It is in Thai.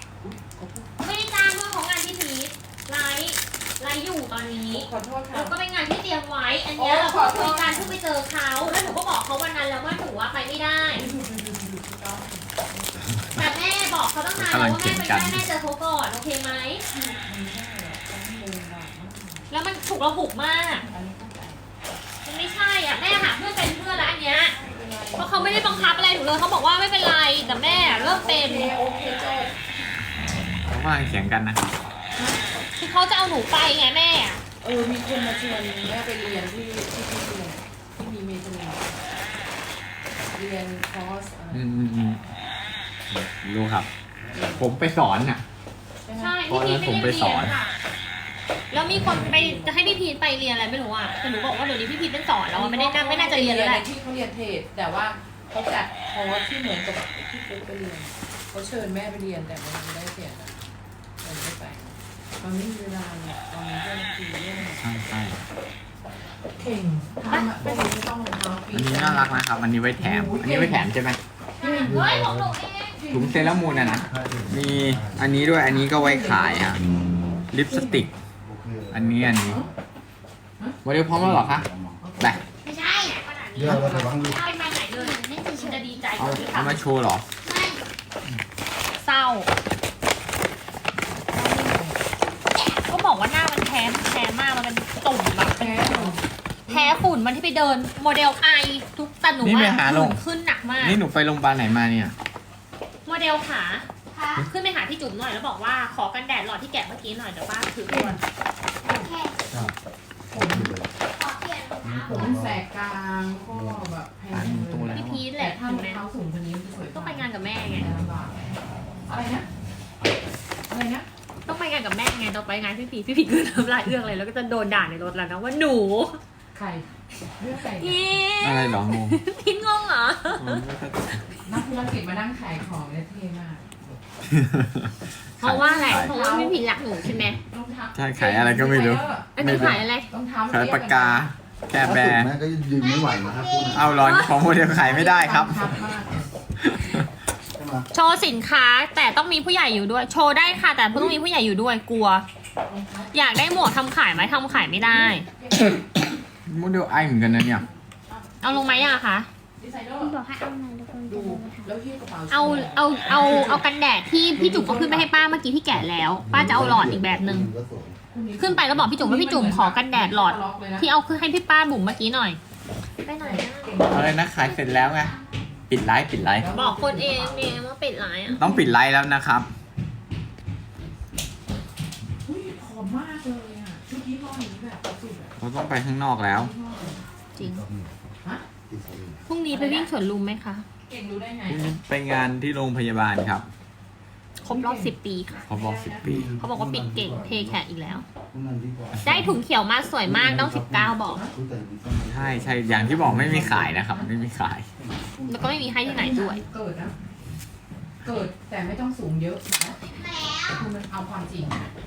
ไม่ได้จ้างด้วยของงานที่พีทไลฟ์ ไลฟ์อยู่ตอนนี้ขอโทษค่ะ แล้วก็เป็นงานที่เตรียมไว้ อันเนี้ยโอ้เราขก็อโทคุษ ยกันเพิ่งไปเจอเขาแล้วหนูก็บอกเขาวันนั้นแล้วว่าหนูว่าไปไม่ได้ แต่แม่บอกเขาตั้งนานแล้วว่าแม่ไปได้แม่เจอเขาก่อนโอเคไหม แล้วมันถูกระหุกมาก มันไม่ใช่อะแม่หาเพื่อนเป็นเพื่อนแล้วอันเนี้ย เพราะเขาไม่ได้บังคับอะไรหนูเลยเขาบอกว่าไม่เป็นไรแต่แม่เริ่มเป็น โอเคโอเคจบเขากำลังเถียงกันนะคือ เขาจะเอาหนูไปไงแม่เออ มีคนมาชวนแม่ไปเรียนที่ที่ที่เรียนที่มีเมทนีเรียนคอร์สอะไรอืมอืมอืมรู้ครับ ผมไปสอนน่ะ ใช่เพราะพี่ฉะนั้นพีทผมไม่ไปได้สเรีอยนนค่ะแล้วมีคนไปจะให้พี่พีทไปเรียนอะไรไม่รู้อะแต่หนูบอกว่าเดี๋ยวนี้พี่พีทเป็นสอนแล้วอะไม่ได้น่าไม่น่าจะเรียนแล้วแหละที่เขาเรียนเทรดแต่ว่าเขาจัดคอร์สที่เหมือนกับที่ฟุ๊กไปเรียนเขาเชิญแม่ไปเรียนแต่มันไม่ได้เสียนะมันไม่ไป มันไม่มีเวลาเลยตอนนี้ก็คือเรื่องใช่ใช่เก่งทำอะพวกนี้ไม่ต้องรองเท้าฟรีอันนี้น่ารักนะครับ อันนี้ไว้แถม อันนี้ไว้แถมใช่ไหมเฮ้ยของหนูเองถุงเซรามูนอะนะ มีอันนี้ด้วย อันนี้ก็ไว้ขายอะลิปสติกโอเคอันนี้อันนี้โมเดลพร้อมแล้วเหรอคะไปไม่ใช่ขนาดนี้เดี๋ยวเราจะวางดูเอาไปมาไหนเลยไม่ใช่ฉันจะดีใจเอากับที่เอามาทำโชว์เหรอ ไม่ เศร้า ก็บอกว่าหน้ามันแพ้แพ้มากมันเป็นตุ่มแบบ แพ้หนู แพ้ฝุ่นมันที่ไปเดิน โมเดลไอทุกแต่หนูนี่ไปว่าหาลงฝุ่นขึ้นหนักมาก นี่หนูไปโรงพยาบาลไหนมาเนี่ย โมเดลขาค่ะขึ้นไปหาพี่จุ๋มหน่อยแล้วบอกว่าขอกันแดดหลอดที่แกะเมื่อกี้หน่อยเดี๋ยวป้าถือก่อนโอเคครับผมขอเปลี่ยนรองเท้าผมแสกกลางก็แบบแพงเลยพี่พีทแหแต่ละถ้าเห็นรองไหมเท้าสูงกว่านี้มันจะสวยต้องไปงานกับแม่ไง ลำบากอะไรนะ อะไรนะต้องไปงานกับแม่ไงต่อไปงานพี่พีทพี่พีทคือน้ำลายเอื้องเลยแล้วก็จะโดนด่าในรถแล้วนะว่าหนู ใครเรื่องใครอีอะไรเหรองงพีทงงเหรอนักธุรกิจมานั่งขายของเนี่ยเท่มากเพราะว่าอะไรเพราะว่าพี่พีทรักหนูใช่ไหมรองเท้าใช่ขายอะไรก็ไม่รู้ อันนี้ขายอะไร รองเท้าขายปากกาแค่ล่าแบสุดร์แม่ก็ยืมไม่ไหวนะครับพูดนะเอาร้อนของโมเดลขายไม่ได้ครับทับมากใช่ไหมโชว์สินค้าแต่ต้องมีผู้ใหญ่อยู่ด้วย โชว์ได้ค่ะ แต่ต้องมีผู้ใหญ่อยู่ด้วยกลัว อยากได้หมวกทำขายไหมทำขายไม่ได้ โมเดลไอเหมือนกันนะเนี่ย เอาลงไหมอะคะดีไซเนอคุณร์บอกให้เอามาทุกคนดูดูแล้วที่กระเป๋าเอาเอาเอาเอากันแดดที่พี่จุ๋มก็ขึ้นไปให้ป้าเมื่อกี้ที่แกะแล้ว ป้าจะเอาหลอดอีกแบบหนึ่งก็สวยขึ้นไปแล้วบอกพี่จุ๋มว่าพี่จุ๋มขอกันแดดหลอด ที่เอาคือให้พี่ป้าบุ๋มเมื่อกี้หน่อย ไปหน่อยนะอะไรนะขายเสร็จแล้วไง ปิดไลฟ์ปิดไลฟ์บอกคนเองเนี่ยว่าปิดร้านอะต้องปิดไลฟ์แล้วนะครับ อุ้ยผอมมากเลยอะ ชุดยี่ห้อนี้แบบสุดอะ เราต้องไปข้างนอกแล้ว จริงฮะติดสลิง พรุ่งนี้ไปวิ่งสวนลุมไหมคะ เก่งรู้ได้ไงไปงานที่โรงพยาบาลครับ ครบรอบสิบปีค่ะเขาบอกสิบปี เขาบอกว่าปิดเก่งเทแขกอีกแล้วพวกนั้นดีกว่าได้ถุงเขียวมาสวยมากต้องสิบเก้าบอกพูดแต่ดีกว่าใช่ใช่อย่างที่บอกไม่มีขายนะครับ ไม่มีขาย แล้วก็ไม่มีให้ที่ไหนด้วย เกิดนะ เกิดแต่ไม่ต้องสูงเยอะนะแล้วคือมันเอาความจริงอะ